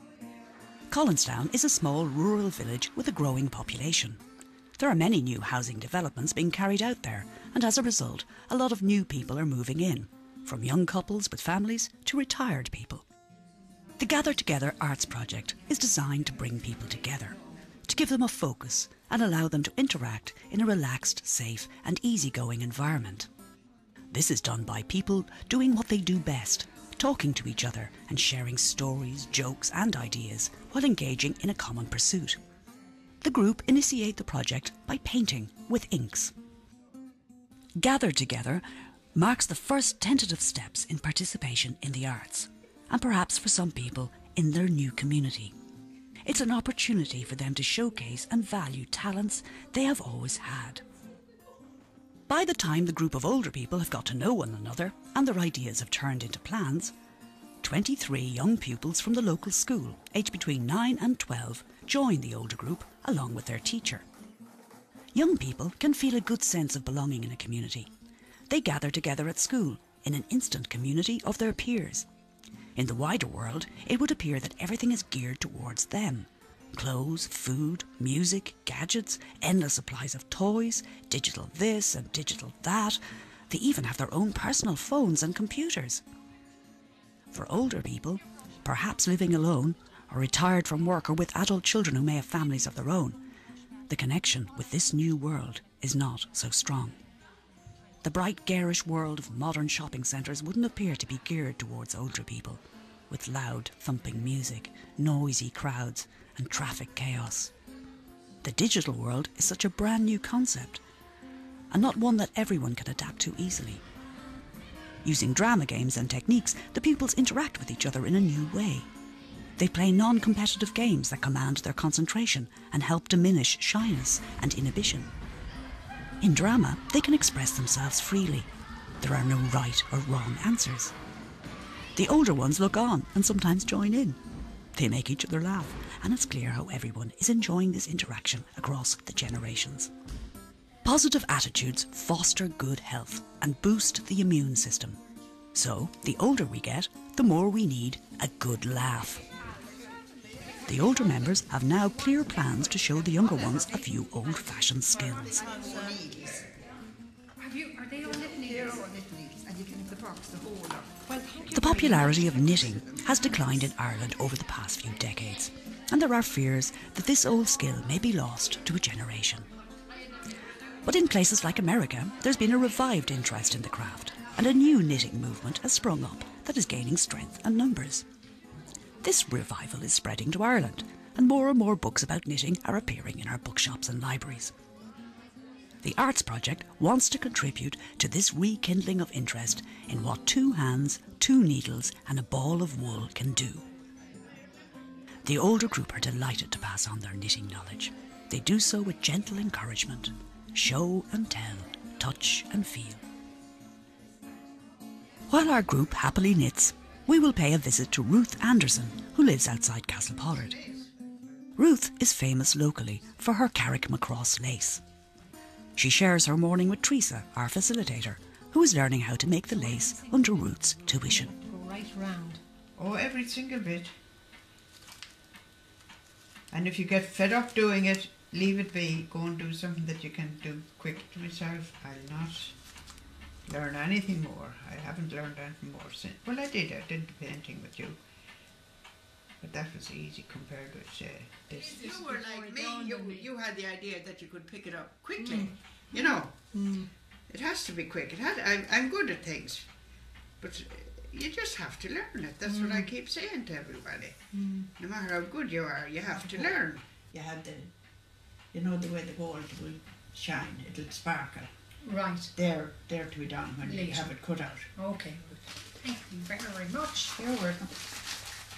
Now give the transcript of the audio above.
Collinstown is a small rural village with a growing population. There are many new housing developments being carried out there, and as a result, a lot of new people are moving in, from young couples with families to retired people. The Gather Together Arts Project is designed to bring people together, to give them a focus and allow them to interact in a relaxed, safe, and easygoing environment. This is done by people doing what they do best, talking to each other and sharing stories, jokes, and ideas while engaging in a common pursuit. The group initiate the project by painting with inks. Gathered Together marks the first tentative steps in participation in the arts, and perhaps for some people in their new community. It's an opportunity for them to showcase and value talents they have always had. By the time the group of older people have got to know one another and their ideas have turned into plans, 23 young pupils from the local school, aged between 9 and 12, join the older group along with their teacher. Young people can feel a good sense of belonging in a community. They gather together at school in an instant community of their peers in the wider world, it would appear that everything is geared towards them. Clothes, food, music, gadgets, endless supplies of toys, digital this and digital that. They even have their own personal phones and computers. For older people, perhaps living alone, or retired from work, or with adult children who may have families of their own, the connection with this new world is not so strong. The bright, garish world of modern shopping centres wouldn't appear to be geared towards older people, with loud, thumping music, noisy crowds, and traffic chaos. The digital world is such a brand new concept, and not one that everyone can adapt to easily. Using drama games and techniques, the pupils interact with each other in a new way. They play non competitive games that command their concentration and help diminish shyness and inhibition. In drama, they can express themselves freely. There are no right or wrong answers. The older ones look on and sometimes join in. They make each other laugh, and it's clear how everyone is enjoying this interaction across the generations. Positive attitudes foster good health and boost the immune system. So, the older we get, the more we need a good laugh. The older members have now clear plans to show the younger ones a few old fashioned skills. The popularity of knitting has declined in Ireland over the past few decades, and there are fears that this old skill may be lost to a generation. But in places like America, there's been a revived interest in the craft, and a new knitting movement has sprung up that is gaining strength and numbers. This revival is spreading to Ireland, and more and more books about knitting are appearing in our bookshops and libraries. The Arts Project wants to contribute to this rekindling of interest in what two hands, two needles, and a ball of wool can do. The older group are delighted to pass on their knitting knowledge. They do so with gentle encouragement, show and tell, touch and feel. While our group happily knits, we will pay a visit to Ruth Anderson, who lives outside Castlepollard. Ruth is famous locally for her Carrickmacross lace. She shares her morning with Teresa, our facilitator, who is learning how to make the lace under Ruth's tuition. Go right round. Oh, every single bit. And if you get fed up doing it, leave it be. Go and do something that you can do quick to myself. I'll not learn anything more. I haven't learned anything more since. Well, I did. I did the painting with you. But that was easy compared with uh, this. This You was were like me. You, me. you had the idea that you could pick it up quickly. Mm. You know, mm. it has to be quick. It had. I'm, I'm good at things, but you just have to learn it. That's what I mm. keep saying to everybody. No matter how good you are, you have to learn. You have the, you know, the way the gold will shine. It'll sparkle. Right. There, there to be done when you have it cut out. Okay. Thank you very, very much. You're welcome.